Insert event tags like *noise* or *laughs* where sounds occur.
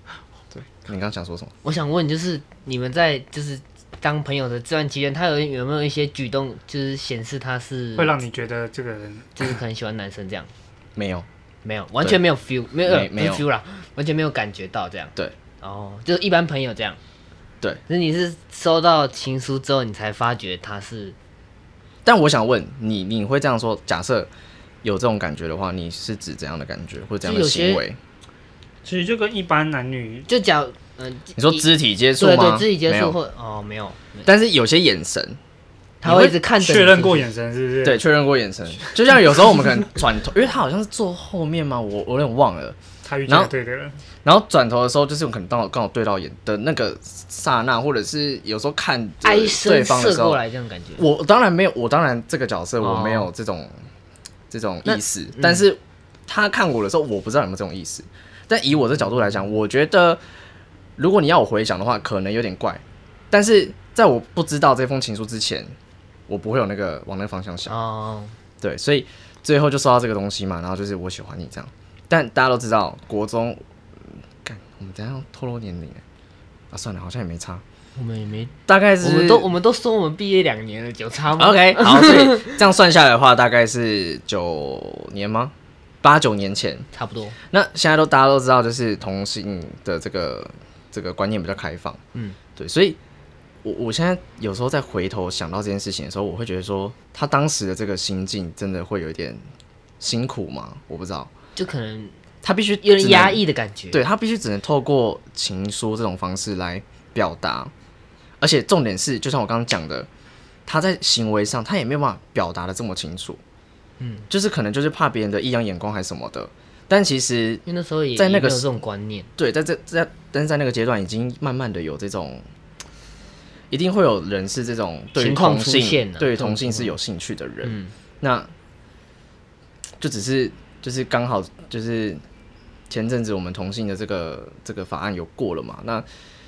对你刚刚想说什么？我想问，就是你们在就是当朋友的这段期间，他有有没有一些举动，就是显示他是会让你觉得这个人就是可能喜欢男生 *laughs* 这样？没有，没有，完全没有 feel，没有没没有不是 feel 啦，完全没有感觉到这样。对，哦，就是一般朋友这样。对，可是你是收到情书之后，你才发觉他是但我想问你，你会这样说？假设有这种感觉的话，你是指怎样的感觉或者怎样的就有些行为？其实就跟一般男女就讲嗯、你说一肢体接触对吗？对肢体接没触有或哦没有，但是有些眼神，他会一直看着你确认过是眼神，是不是？对，，确认过眼神。就像有时候我们可能转头，因 *laughs* 为他好像是坐后面嘛，我我有点忘了。他遇然见后对的人，然后转头的时候，就是我可能刚好刚好对到眼的那个刹那，或者是有时候看不是哀着对声方的时射候过，来这样感觉。我当然没有，我当然这个角色哦我没有这种、这种意思，那嗯但是他看我的时候，我不知道有没有这种意思。但以我这角度来讲，我觉得如果你要我回想的话，可能有点怪。但是在我不知道这封情书之前，我不会有那个往那个方向想。哦，对，所以最后就收到这个东西嘛，然后就是我喜欢你这样。但大家都知道，国中，嗯干、我们等一下要透露年龄欸啊，算了，好像也没差，我们也没，大概我是们都我们都说我们毕业两年了，有差吗？ *laughs* *laughs* OK，好，所以这样算下来的话，大概是九年吗？八九年前，差不多。那现在都大家都知道，就是同性的这个这个观念比较开放，嗯，对，所以我我现在有时候在回头想到这件事情的时候，我会觉得说，他当时的这个心境真的会有一点辛苦吗？我不知道，就可能他必须有点只能压，抑的感觉。对他必须只能透过情书这种方式来表达，而且重点是，就像我刚刚讲的，他在行为上他也没有办法表达的这么清楚，嗯，就是可能就是怕别人的异样眼光还是什么的，但其实因为那时候也在那个也没有这种观念，对，在这在但是在那个阶段已经慢慢的有这种，一定会有人是这种对于情况同出现性啊对于这种同性情是有兴趣的人，嗯，那就只是就是刚好就是前阵子我们同性的这个这个法案有过了嘛，那